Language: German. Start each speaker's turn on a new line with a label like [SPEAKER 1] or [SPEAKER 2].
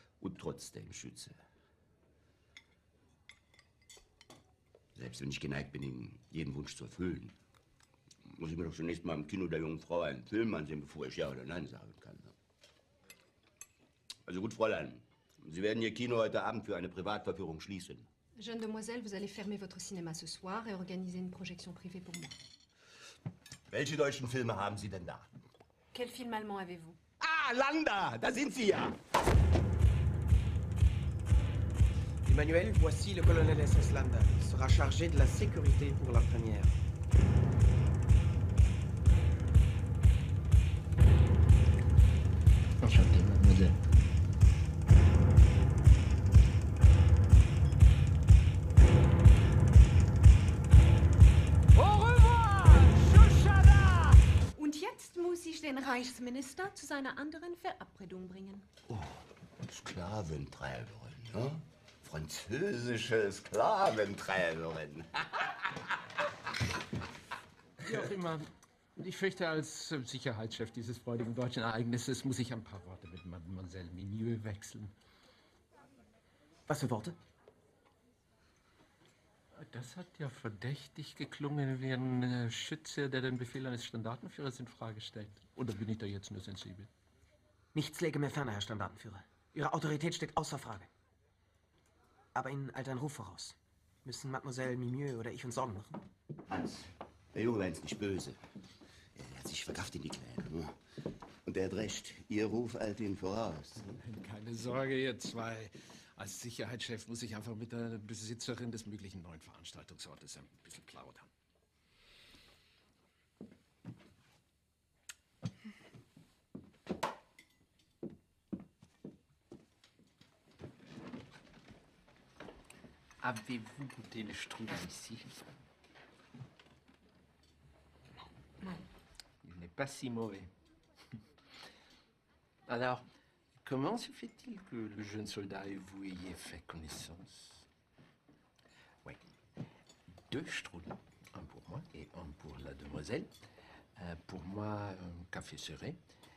[SPEAKER 1] Und trotzdem, Schütze. Selbst wenn ich geneigt bin, Ihnen jeden Wunsch zu erfüllen, muss ich mir doch zunächst mal im Kino der jungen Frau einen Film ansehen, bevor ich Ja oder Nein sagen kann. Also gut, Fräulein, Sie werden Ihr Kino heute Abend für eine Privatverführung schließen.
[SPEAKER 2] Jeune demoiselle, vous allez fermer votre cinéma ce soir et organiser une projection privée pour moi.
[SPEAKER 1] Welche deutschen Filme haben Sie denn da?
[SPEAKER 2] Quel film allemand avez-vous
[SPEAKER 1] Ah, Landa, da sind Sie ja.
[SPEAKER 3] Emmanuel, voici le colonel SS Landa. Il sera chargé de la sécurité pour la première.
[SPEAKER 4] Enchanté, mademoiselle.
[SPEAKER 5] Au revoir, Shoshana!
[SPEAKER 2] Und jetzt muss ich den Reichsminister zu seiner anderen Verabredung bringen.
[SPEAKER 1] Sklaventreiberin, ne? Französische Sklaventreiberin.
[SPEAKER 4] Wie auch immer. Ich fürchte, als äh, Sicherheitschef dieses freudigen deutschen Ereignisses muss ich ein paar Worte mit Mademoiselle Minieux wechseln.
[SPEAKER 3] Was für Worte?
[SPEAKER 4] Das hat ja verdächtig geklungen wie ein äh, Schütze, der den Befehl eines Standartenführers in Frage stellt. Oder bin ich da jetzt nur sensibel?
[SPEAKER 3] Nichts läge mir ferner, Herr Standartenführer. Ihre Autorität steht außer Frage. Aber Ihnen eilt ein Ruf voraus. Müssen Mademoiselle Mimieux oder ich uns Sorgen machen?
[SPEAKER 1] Hans, der Junge war jetzt nicht böse. Er hat sich vergafft in die Kleine. ne? Und er hat recht. Ihr Ruf eilt ihm voraus.
[SPEAKER 4] Keine Sorge, ihr zwei. Als Sicherheitschef muss ich einfach mit der Besitzerin des möglichen neuen Veranstaltungsortes ein bisschen plaudern. Avez-vous goûté le strudel ici?
[SPEAKER 2] Non.
[SPEAKER 4] Il n'est pas si mauvais. Alors, comment se fait-il que le jeune soldat et vous ayez fait connaissance? Oui. Deux strudels, un pour moi et un pour la demoiselle. Euh, pour moi, un café serré